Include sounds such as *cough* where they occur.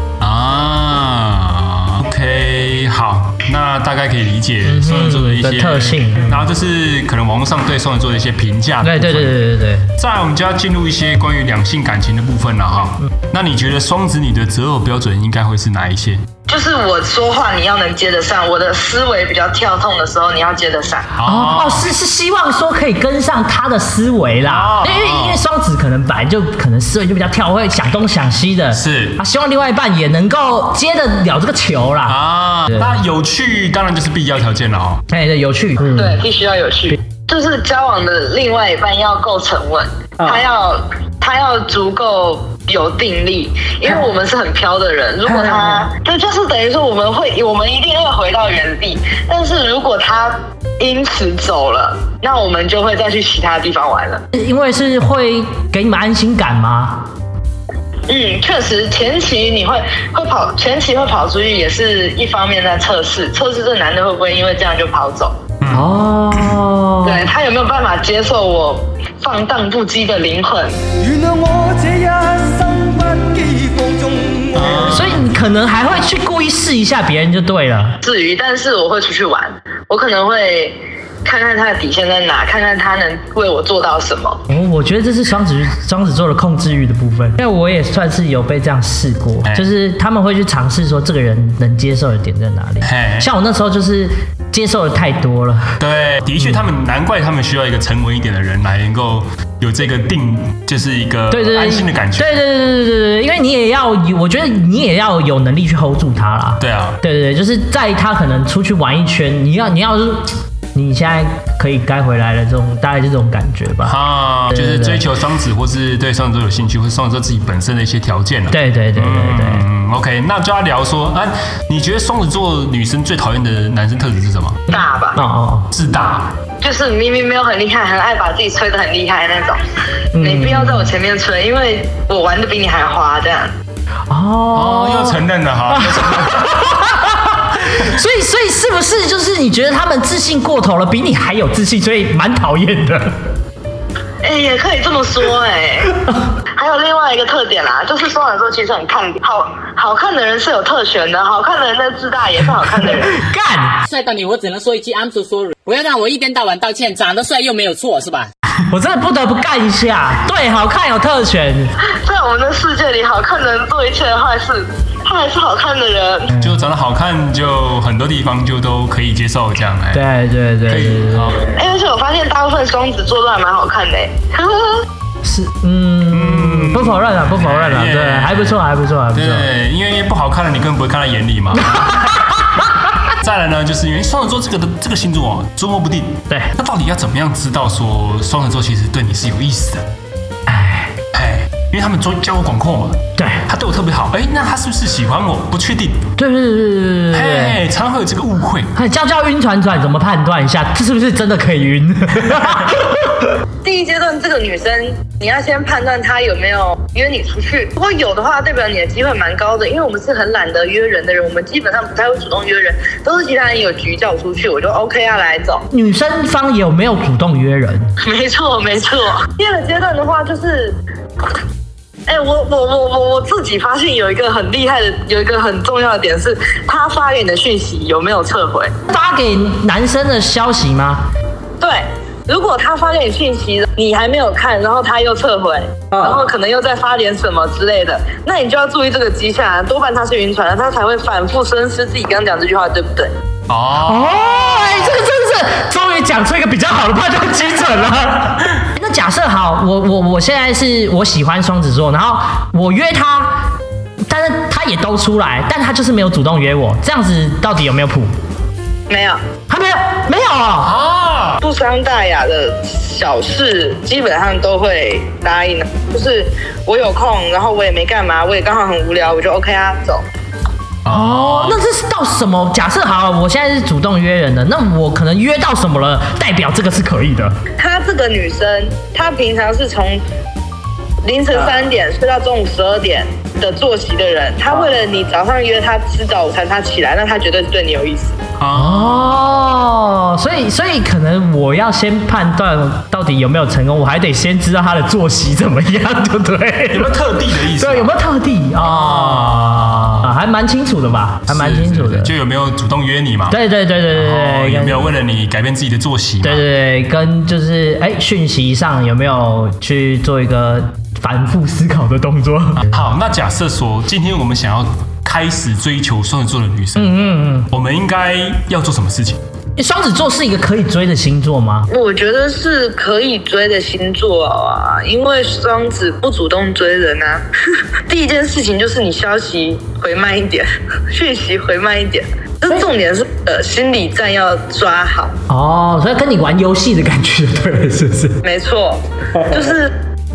啊，OK，好，那大概可以理解双子座的一嗯些的特性然后这是可能网络上对双子座的一些评价。哎对对对。对对对，再来，我们就要进入一些关于两性感情的部分了哈。嗯那你觉得双子女的择偶标准应该会是哪一些？就是我说话你要能接得上，我的思维比较跳动的时候，你要接得上。哦哦，是是希望说可以跟上他的思维啦哦，因为哦因为双子可能本来就可能思维就比较跳，会想东想西的，是啊，希望另外一半也能够接得了这个球啦，啊，对那有趣当然就是必要条件了哦。哎，对，有趣，嗯，对，必须要有趣。就是交往的另外一半要够沉稳，他要他要足够有定力，因为我们是很飘的人。如果他对，就是等于说我们会，我们一定会回到原地。但是如果他因此走了，那我们就会再去其他地方玩了。因为是会给你们安心感吗？嗯，确实，前期你会会跑，前期会跑出去也是一方面在测试，测试这男的会不会因为这样就跑走。嗯哦，对他有没有办法接受我放荡不羁的灵魂？原谅我这一生不羁放纵我。所以你可能还会去故意试一下别人就对了。至于，但是我会出去玩，我可能会看看他的底线在哪，看看他能为我做到什么。哦，我觉得这是双子双子座的控制欲的部分，因为我也算是有被这样试过，哎就是他们会去尝试说这个人能接受的点在哪里哎。像我那时候就是接受的太多了，对，的确，他们难怪他们需要一个沉稳一点的人来能够有这个定，就是一个对对对，安心的感觉。对对对对对对，因为你也要有，我觉得你也要有能力去 hold 住他啦。对啊，对对对，就是在他可能出去玩一圈，你要你要是你现在可以该回来了，这种大概是这种感觉吧。啊，对就对是对追求双子，或是对双子座有兴趣，或是双子座自己本身的一些条件了。对对对对对。嗯，OK，那就要聊说，啊，你觉得双子座女生最讨厌的男生特质是什么？大吧，哦哦，自大。就是明明没有很厉害，很爱把自己吹得很厉害那种，没必要在我前面吹，因为我玩的比你还花这样。哦哦，又承认了哈。又承认了所以所以是不是就是你觉得他们自信过头了，比你还有自信，所以蛮讨厌的？哎、也可以这么说哎、还有另外一个特点啦，就是双子座其实很看好好看的人是有特权的，好看的人在自大也是好看的人。 *laughs* 干！帅到你，我只能说一句 I'm so sorry，不要让我一天到晚道歉，长得帅又没有错，是吧？我真的不得不干一下。对，好看有特权。在我们的世界里，好看的人做一切的坏事，他还是好看的人。就长得好看，就很多地方就都可以接受这样。哎，对对对可对以。对，好，哎、而且我发现大部分双子座都还蛮好看的、欸， *laughs* 是嗯，不否认了，不否认了，耶对，还不错，还不错，还不错。对，因为不好看的你根本不会看在眼 *laughs* 里嘛。再来呢，就是因为双子座这个的这个星座啊，捉摸不定。对那到底要怎么样知道说双子座其实对你是有意思的？哎，因为他们做交友广阔嘛，对他对我特别好，哎，那他是不是喜欢我？不确定，对对对对对对对。哎，常常会有这个误会。哎，教教晕船船怎么判断一下，这是不是真的可以晕？第一阶段，这个女生你要先判断她有没有约你出去，如果有的话，代表你的机会蛮高的。因为我们是很懒得约人的人，我们基本上不太会主动约人，都是其他人有局叫我出去，我就 OK 啊，来走。女生方有没有主动约人？ *laughs* 没错，没错。第二个阶段的话，就是， *laughs* 哎、我我我我我自己发现有一个很厉害的，有一个很重要的点是，他发给你的讯息有没有撤回？发给男生的消息吗？对，如果他发给你讯息，你还没有看，然后他又撤回，然后可能又再发点什么之类的，那你就要注意这个迹象，啊多半他是晕船了，他才会反复深思自己刚刚讲这句话对不对？哦，哦，哎、这个真的是终于讲出一个比较好的判断基准了。 *laughs* 那假设好，我我我现在是我喜欢双子座，然后我约他，但是他也都出来，但他就是没有主动约我，这样子到底有没有谱？没有，还没有，没有哦。不伤大雅的小事，基本上都会答应的。就是我有空，然后我也没干嘛，我也刚好很无聊，我就 OK 啊，走。哦，那这是到什么？假设好，我现在是主动约人的，那我可能约到什么了，代表这个是可以的。她这个女生，她平常是从凌晨三点睡到中午十二点的作息的人，她为了你早上约她吃早餐，她起来，那她绝对是对你有意思。哦，所以所以可能我要先判断到底有没有成功，我还得先知道他的作息怎么样，对不对有没有了？特地的意思啊？对，有没有特地哦？啊，还蛮清楚的吧，还蛮清楚是是的是。就有没有主动约你嘛？对对对对哦，对有对，没有跟为了你改变自己的作息嘛？对对对，跟就是哎，讯息上有没有去做一个反复思考的动作？好，那假设说今天我们想要开始追求双子座的女生，嗯嗯我们应该要做什么事情？嗯，双子座是一个可以追的星座吗？我觉得是可以追的星座啊，因为双子不主动追人 *laughs* 啊。第一件事情就是你消息回慢一点， *laughs* 讯息回慢一点，这重点是呃心理战要抓好。哦，所以跟你玩游戏的感觉，对，是不是？没错，就是